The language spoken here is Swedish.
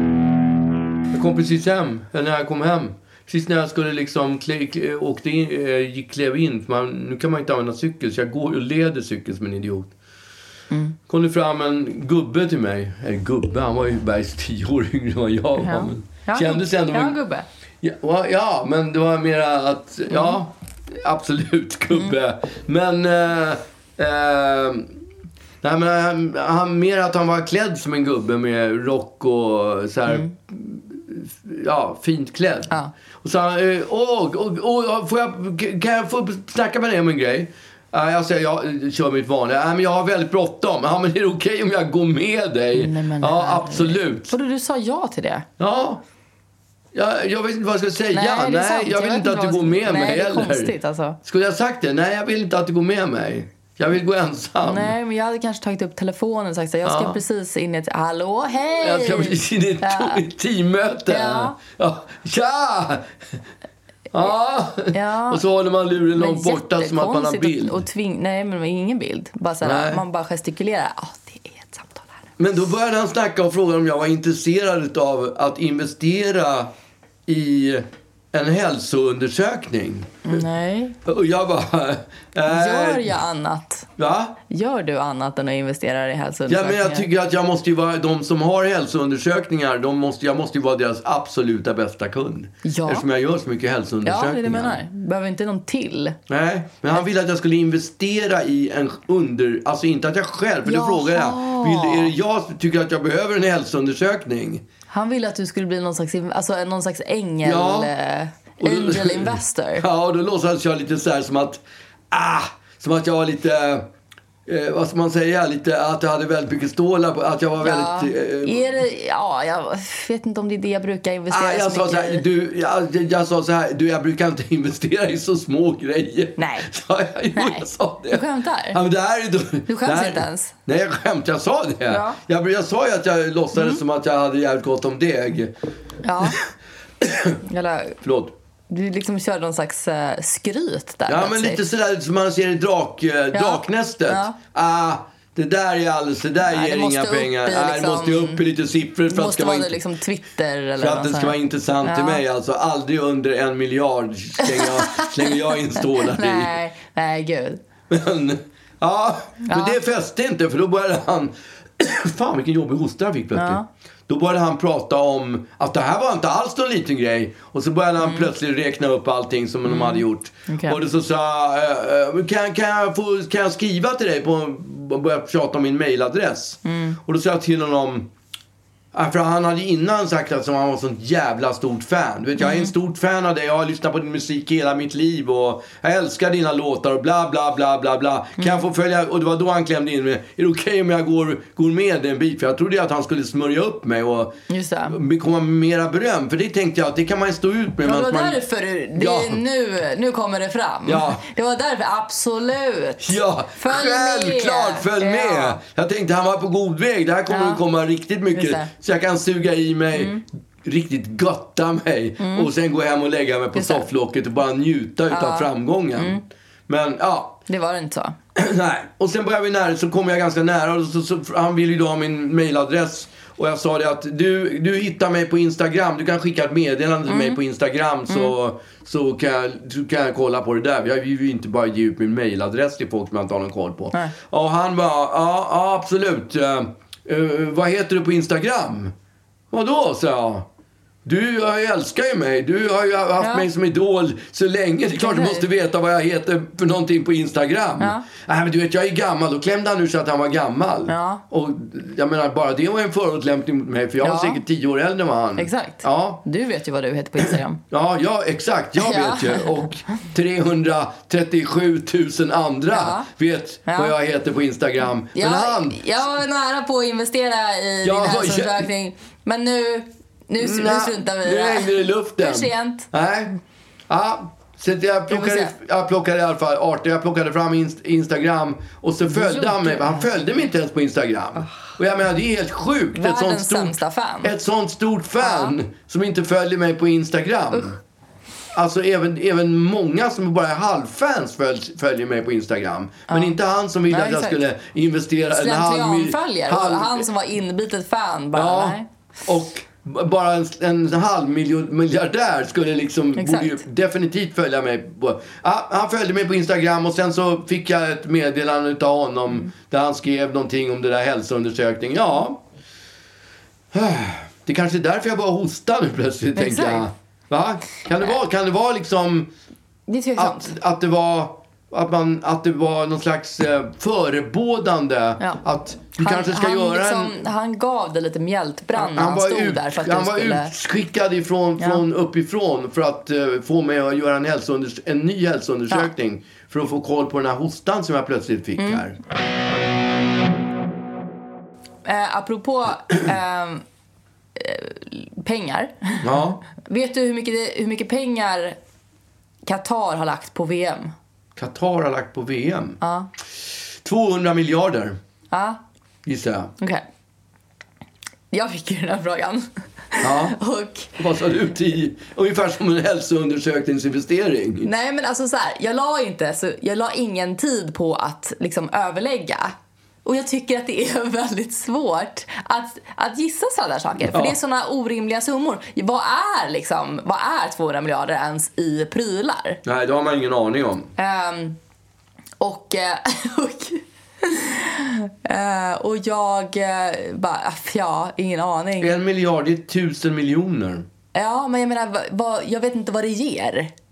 kom precis hem, eller när jag kom hem. Precis när jag skulle liksom klä, klä, åkte in, eh, gick- klev in, för man, nu kan man inte använda cykel, så jag går och leder cykeln som en idiot. Mm. Kom det fram en gubbe till mig. Eller gubbe, han var ju bergs tio år yngre än vad jag var. Ja. Men Ja, kändes ändå... Ja, gubbe. Ja, va- ja, men det var mera att, ja, Mm. absolut gubbe. Men, eh, eh, nej, men han, han, mer att han var klädd som en gubbe med rock och så här, ja, fint klädd. Mm. Ja. Och så han, eh, åh, åh, åh, får jag, kan jag få snacka med dig om en grej? Nej, Jag säger, jag eh, kör mitt vanliga. Nej, men jag har väldigt bråttom. Ja, men är det okej om jag går med dig? Nej, men ja, herregud. absolut. Vadå, du sa ja till det? Ja. Jag, jag vet inte vad jag ska säga. Nej, det är sant. jag vill vet inte att du vad- går med Nej, mig det är heller. konstigt alltså. Skulle jag ha sagt det? Nej, jag vill inte att du går med mig. Jag vill gå ensam. Nej, men jag hade kanske tagit upp telefonen och sagt så här, jag ska Ja. precis in i ett... Hallå, hej! Jag ska bli in i ett Ja. to- teammöte. Ja. Ja. Tja! Ja. Ja. Och så håller man luren Men långt borta som att man har jättekonstigt bild. Och, och tving... Nej, men ingen bild. Bara så Nej. här, man bara gestikulerar. Ja, det är ett samtal här nu. Men då började han snacka och fråga om jag var intresserad av att investera i en hälsoundersökning. Nej. Och jag bara... eh, Gör jag annat? Va? Gör du annat än att investera i Ja, men hälsoundersökningar? jag tycker att jag måste ju vara, de som har hälsoundersökningar, de måste, jag måste ju vara deras absoluta bästa kund. Ja. Eftersom jag gör så mycket Ja, hälsoundersökningar. det är det jag menar. Behöver inte någon till. Nej, men han ville att jag skulle investera i en under... Alltså inte att jag själv, för då Jaha. frågar jag. Vill, är det jag som tycker att jag behöver en hälsoundersökning? Han ville att du skulle bli någon slags, alltså, någon slags ängel... Ja. eh, Och då- Angel investor. Ja, och då låtsades jag lite så här som att... Ah! Som att jag var lite... Eh, vad ska man säga? Lite att jag hade väldigt mycket stålar på, Att jag var Ja. väldigt... Eh, Är det, ja, jag vet inte om det är det jag brukar investera Ah, jag, så sa mycket så i. här, du, jag, jag- jag sa så här, du jag brukar inte investera i så små grejer. Nej. Sa jag, jo, Nej. jag sa det. Du skämtar? Ja, men det här är, Du skäms inte ens. Nej, jag skämt, jag sa det. Ja. Mm. Jag, jag sa ju att jag låtsades som att jag hade jävligt gott om deg. Ja. Eller, Förlåt. du liksom körde någon slags eh, skryt där Ja, men plötsligt. lite sådär som man ser i drak, eh, draknästet. Ja. Ah, det där är alldeles, det där Nej, ger det måste inga upp i pengar. Nej, det liksom- måste ju upp i lite siffror för Det att det måste ska vara vara, in- liksom Twitter eller för att något det sånt ska vara här. intressant till Ja. mig. Alltså, aldrig under en miljard slänger jag, slänger jag in stålar i. Nej, nej gud. Men, ja, men Ja. det fäste inte för då började han... Fan vilken jobbig hosta han fick plötsligt. Ja. Då började han prata om att det här var inte alls någon liten grej. Och så började han plötsligt räkna upp allting som de hade gjort. Mm. Okej. Och då så sa jag, eh, eh, kan, kan, jag få, kan jag skriva till dig? På, och började tjata om min mailadress. Mm. Och då sa jag till honom, Ja, För han hade innan sagt att han var sånt jävla stort fan. Du vet, Mm. jag är en stort fan av dig. Jag har lyssnat på din musik hela mitt liv. Och jag älskar dina låtar och bla bla bla bla bla. Kan jag Mm. få följa? Och det var då han klämde in mig. Är det okej om jag går, går med dig en bit? För jag trodde ju att han skulle smörja upp mig och Just det. komma med mera beröm. För det tänkte jag att det kan man ju stå ut med. Ja, men det att var man... därför du, det Ja. är nu, nu kommer det fram. Ja. Det var därför, absolut. Ja, Följ självklart med. följ med! Ja. Jag tänkte han var på god väg. Det här kommer Ja. att komma riktigt mycket. Just det. Mm. Så jag kan suga i mig, riktigt götta mig och sen gå hem och lägga mig på Just det. Mm. sofflocket och bara njuta utav framgången. Men ja, Det var det inte så. nej. Och sen började vi nära, så kom jag ganska nära och så, så, han ville ju då ha min mailadress. Och jag sa det att du, du hittar mig på Instagram. Du kan skicka ett meddelande till Mm. mig på Instagram så, så, kan jag, så kan jag kolla på det där. Jag vill ju inte bara ge ut min mailadress till folk som jag inte har någon koll på. Nej. Och han bara, ja, ja absolut. Eh, eh, vad heter du på Instagram? Vadå, sa jag. Du jag älskar ju mig. Du har ju haft Ja. mig som idol så länge. Det är klart du Eller måste hur? veta vad jag heter för någonting på Instagram. Ja. Nej men du vet jag är gammal. Då klämde han ur så att han var gammal. Ja. Och jag menar bara det var en förolämpning mot mig för jag var Ja. säkert tio år äldre än vad han. Exakt. Ja. Du vet ju vad du heter på Instagram. Ja, ja, exakt. Jag Ja. vet ju. Och 337 000 andra Ja. vet Ja. vad jag heter på Instagram. Jag, Men han, jag var nära på att investera i Ja, din jag- hälsoundersökning. Men nu, nu, nu Nej, struntar vi i Mm, Nu hängde det i det. luften. För sent. Nej. Ja. Så att jag, Vi plockade, får se. jag plockade i alla fall arter. Jag plockade fram inst- Instagram och så följde gjorde han mig. det. Han följde mig inte ens på Instagram. Och jag menar, det är helt sjukt. Ett Världens sånt sämsta stort, fan. ett sånt stort fan som inte följer mig på Instagram. Alltså även, även många som bara är halvfans följ, följer mig på Instagram. Men inte han som ville Nej, att jag exakt. skulle investera en halv mil- Slentrianföljare. halv- Han som var inbitet fan bara, Ja. nej. Och B- Bara en, en halv miljon- miljardär skulle liksom, Exakt. borde ju definitivt följa mig. På. Ja, han följde mig på Instagram och sen så fick jag ett meddelande utav honom Mm. där han skrev någonting om det där hälsoundersökningen. Ja, det kanske är därför jag bara hostar nu plötsligt, Exakt. tänker jag. Va? Kan det vara, kan det vara liksom Det är tveksamt. att, att det var att, man, att det var någon slags eh, förebådande Ja. att du kanske ska han, göra en... liksom, han gav dig lite mjältbrand när Mm. han, Han var, stod ut, där för att han du var skulle... utskickad ifrån, Ja. från uppifrån för att eh, få mig att göra en, hälsounders- en ny hälsoundersökning för att få koll på den här hostan som jag plötsligt fick Mm. här. Eh, apropå eh, eh, pengar. Ja, Vet du hur mycket, hur mycket pengar Qatar har lagt på VM? Qatar har lagt på VM. Ja, 200 miljarder ja gissar jag. okej. Jag fick ju den här frågan. Ja. Och, Vad sa du? Tio? Ungefär som en hälsoundersökningsinvestering. nej men alltså så här, jag la inte, så jag la ingen tid på att liksom överlägga. Och jag tycker att det är väldigt svårt att, att gissa sådana där saker. För Ja. det är sådana orimliga summor. Vad är liksom, vad är 200 miljarder ens i prylar? Nej, det har man ingen aning om. Ehm, och, eh, och, eh, och jag eh, bara, aff, ja, ingen aning. En miljard, det är tusen miljoner. Ja, men jag menar, vad, vad, jag vet inte vad det ger.